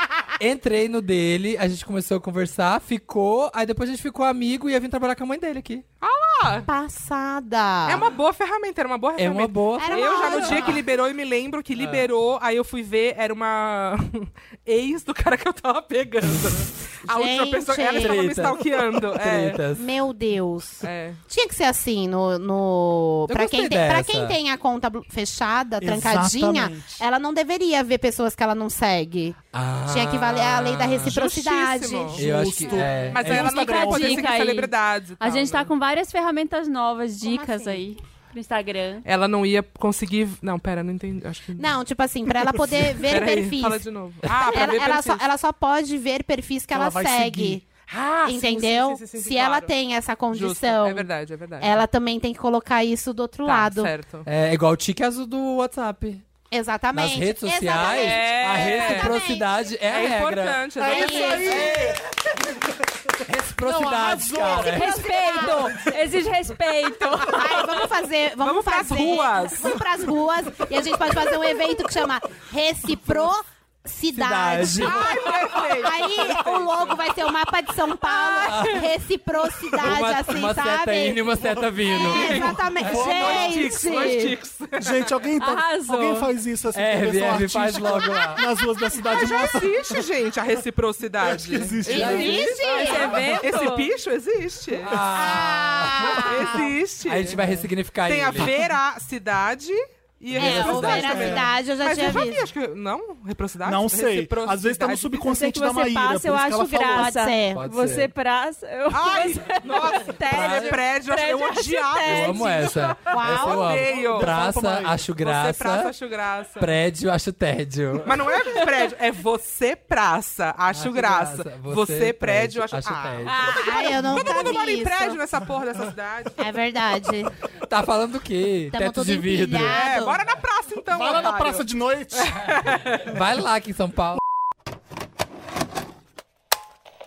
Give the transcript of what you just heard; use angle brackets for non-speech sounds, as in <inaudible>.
entrei no dele, a gente começou a conversar, ficou, aí depois a gente ficou amigo e eu vim trabalhar com a mãe dele aqui. Passada. É uma boa ferramenta, era uma boa É ferramenta. uma boa Ah. Eu já no dia que liberou, eu me lembro que liberou, aí eu fui ver, era uma <laughs> ex do cara que eu tava pegando. A última pessoa que ela estava me Tretas. stalkeando. é. Meu Deus. Tinha que ser assim no. no... Eu Pra, gostei quem tem, pra dessa. quem tem a conta blu- fechada, trancadinha, Exatamente. Ah, ela não deveria ver pessoas que ela não segue. Tinha que valer a lei da reciprocidade. Justíssimo. Eu acho que é, Mas é aí ela não justo. vai poder seguir celebridades e A tal, gente tá com várias ferramentas novas, assim? dicas aí pro Instagram. Ela não ia conseguir. Não, pera, não entendi. Acho <laughs> que. Não, tipo assim, pra ela <laughs> poder ver Peraí, perfis. fala de novo. Ah, pra ela, ver ela perfis. só, ela só pode ver perfis que Que ela, ela vai segue. seguir. Ah, sim, Entendeu? sim, sim, sim, sim, Se claro. ela tem essa Justo. condição, É verdade, é verdade. Tá, ela também tem que colocar isso do outro lado. Certo. É igual o tique azul do WhatsApp. Exatamente. Nas redes sociais, Exatamente. a reciprocidade é, a É regra. importante, É exatamente. isso aí. Reciprocidade, cara. Respeito! Exige respeito! Ai, vamos fazer. Vamos, Vamos pras fazer- ruas. Vamos pras ruas e a gente pode fazer um evento que chama Reciprocidade. Cidade. Ai, perfeito. Aí o logo vai ser o mapa de São Paulo, reciprocidade, Uma, assim, uma sabe? seta indo e uma seta vindo. É, exatamente. Gente! Gente, alguém, tá- Arrasou. alguém faz isso assim, É, é, versão Vieve, faz artística, logo lá. nas ruas da cidade Mas já mostra. existe, gente, a reciprocidade. Acho que existe. Já existe? Esse, evento? Esse Esse bicho existe. Ah, Existe. Ah, A gente vai ressignificar Tem ele. a veracidade e a É, o reciprocidade. também. veracidade eu já Mas tinha eu já vi, visto. acho que. Não? Reciprocidade? Não sei. Reciprocidade. Às vezes tá no subconsciente Eu sei da que você passa, Maíra. por eu isso que ela acho falou. graça. Pode ser. Pode Você ser. praça. Eu, Ai, você... nossa, Tédio. prédio, acho- eu Prédio, acho odiava tédio. Eu amo essa. Uau. Essa eu Odeio. amo. Fala pra Praça, Maíra. acho graça. Você praça, acho graça. Prédio, acho tédio. Mas não é prédio, é você praça. Acho, Acho graça. graça. Você, Você prédio, prédio, acho, acho ah, tédio. Ai, eu não Todo mundo vi mora em isso. prédio nessa porra dessa cidade. É verdade. Tá falando o quê? Tamo Teto todo de vidro. empilhado. É, bora na praça então. Vai lá na otário. praça de <laughs> noite. Vai lá aqui em São Paulo.